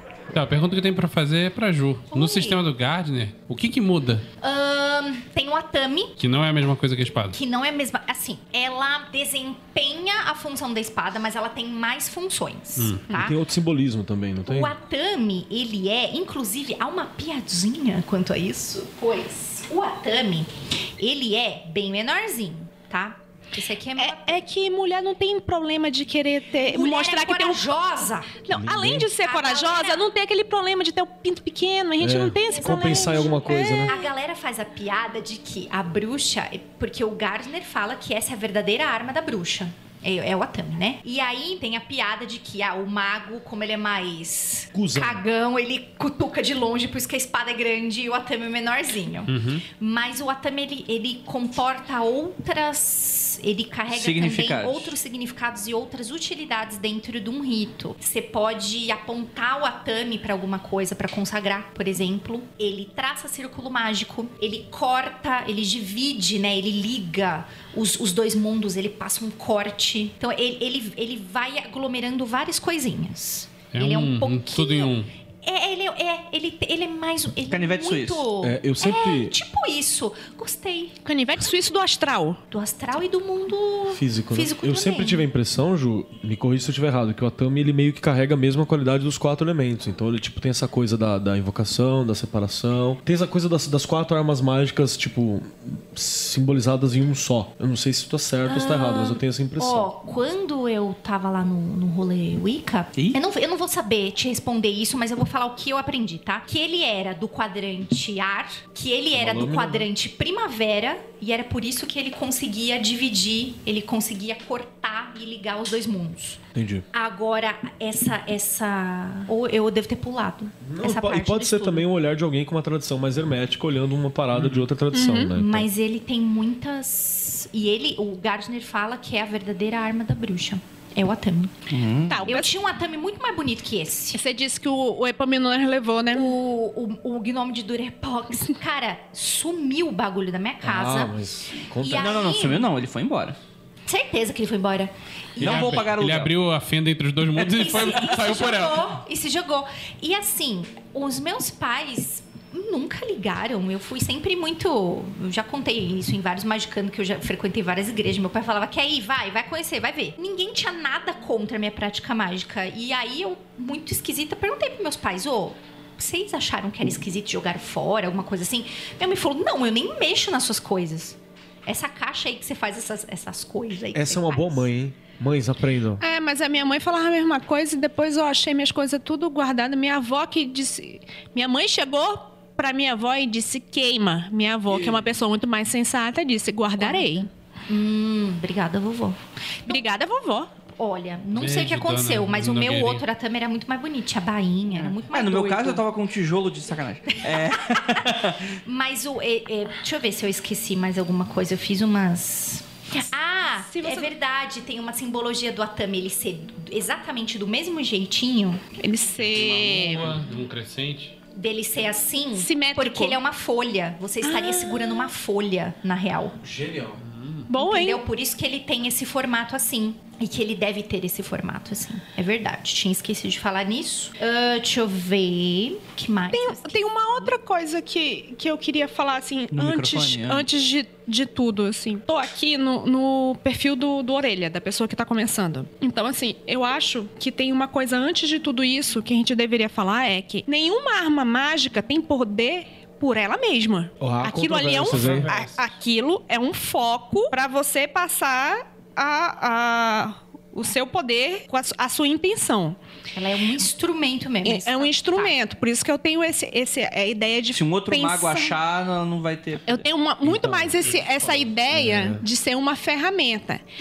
Tá, a pergunta que eu tenho pra fazer é pra Ju. No Oi. sistema do Gardner, o que que muda? Ahn, tem o Atami, Que não é a mesma coisa que a espada. que não é a mesma. Assim, ela desempenha a função da espada, mas ela tem mais funções. Tá? Tem outro simbolismo também, não tem? O atame, ele é, inclusive, há uma piadinha quanto a isso, pois o atame, ele é bem menorzinho, tá? Esse aqui é, meu atame. É, é que mulher não tem problema de querer ter, Mulher mostrar é que tem um. corajosa. Não, além de ser A corajosa, galera- não tem aquele problema de ter o pinto pequeno. A gente É, não tem esse problema. É. compensar em alguma coisa, né? A galera faz a piada de que a bruxa, porque o Gardner fala que essa é a verdadeira arma da bruxa. É, é o Atami, né? E aí tem a piada de que ah, o mago, como ele é mais Cusão. cagão, ele cutuca de longe, por isso que a espada é grande e o Atami é menorzinho. Uhum. Mas o Atami, ele, ele comporta outras. Ele carrega também Significados. outros significados e outras utilidades dentro de um rito. Você pode apontar o atame para alguma coisa, para consagrar, por exemplo. Ele traça círculo mágico, ele corta, ele divide, né? Ele liga os, os dois mundos, ele passa um corte. Então ele, ele, ele vai aglomerando várias coisinhas. É ele um- um tudo em um. É, ele é, é, ele, ele é mais. Ele é Canivete muito- suíço. É, eu sempre- É, tipo isso. Gostei. Canivete suíço do astral. Do astral e do mundo Físico, né? físico Eu também. sempre tive a impressão, Ju, me corrija se eu estiver errado, que o Atami ele meio que carrega a mesma qualidade dos quatro elementos. Então ele tipo tem essa coisa da, da invocação, da separação, tem essa coisa das, das quatro armas mágicas, tipo, simbolizadas em um só. Eu não sei se tá certo ou se tá errado, mas eu tenho essa Ó, impressão. quando eu tava lá no, no rolê Wicca, Ih. eu não, eu não vou saber te responder isso, mas eu vou falar o que eu aprendi, tá? Que ele era do quadrante ar, que ele era do quadrante primavera, e era por isso que ele conseguia dividir, ele conseguia cortar e ligar os dois mundos. Entendi. Agora, essa. essa Ou eu devo ter pulado. Não, essa e po- parte e pode do ser estudo. também um o olhar de alguém com uma tradição mais hermética olhando uma parada de outra tradição, né? Então, Uhum. Mas ele tem muitas. E ele, o Gardner fala que é a verdadeira arma da bruxa. É o Atami. Hum. Tá, o Eu pessoal- tinha um Atami muito mais bonito que esse. Você disse que o, o Epaminondas levou, né? O, o, o gnome de Durepox, cara, sumiu o bagulho da minha casa. Ah, mas conta. E a- Não, não, não, Aí- sumiu não, ele foi embora. Certeza que ele foi embora. E Não aí- vou pagar o Ele aluguel. abriu a fenda entre os dois mundos e foi, se- saiu se por ela. jogou, E se jogou. E assim, os meus pais nunca ligaram. Eu fui sempre muito. Eu já contei isso em vários magicando que eu já frequentei várias igrejas. Meu pai falava: quer ir? Vai, vai conhecer, vai ver. Ninguém tinha nada contra a minha prática mágica. E aí eu, muito esquisita, perguntei pros meus pais: ô. vocês acharam que era esquisito jogar fora, alguma coisa assim? Minha mãe falou: não, eu nem mexo nas suas coisas. Essa caixa aí que você faz essas, essas coisas aí. que Essa você é uma boa faz." Ah, mãe, hein? Mães aprendam. É, mas a minha mãe falava a mesma coisa e depois eu achei minhas coisas tudo guardado. Minha avó que disse. Minha mãe chegou pra minha avó e disse: queima. Minha avó, que é uma pessoa muito mais sensata, disse: guardarei. Hum, obrigada, vovó. Obrigada, vovó. Olha, não Beijo, sei o que aconteceu, dona mas o meu Nogueirinha. outro Atama era muito mais bonito, tinha bainha, era muito É, mais no meu doido. caso eu tava com um tijolo de sacanagem. É, Mas o... é, é, deixa eu ver se eu esqueci mais alguma coisa, eu fiz umas... Ah, Ah, Se você- é verdade, tem uma simbologia do Atami ele ser exatamente do mesmo jeitinho, Ele ser. Uma lua, um crescente. dele ser assim, Simétrico. porque ele é uma folha. Você estaria segurando uma folha, na real. Genial. Bom, hein? Entendeu? Por isso que ele tem esse formato assim. E que ele deve ter esse formato assim. É verdade. Tinha esquecido de falar nisso. Ah, deixa eu ver. que mais? Tem uma outra coisa que, que eu queria falar, assim, No antes, microfone, é. antes de, de tudo, assim. Tô aqui no, no perfil do, do Orelha, da pessoa que tá começando. Então, assim, eu acho que tem uma coisa antes de tudo isso que a gente deveria falar é que nenhuma arma mágica tem poder por ela mesma. Ó, há aquilo ali é um controvérsias, hein? a- aquilo é um foco pra você passar a, a- o seu poder com a su- a sua intenção. Ela é um instrumento mesmo. É, é um instrumento, por isso que eu tenho esse, esse, a ideia de. Se um outro mago pensar- achar, Então, não não vai ter. Eu tenho uma- muito mais esse- essa ideia É. de ser uma ferramenta.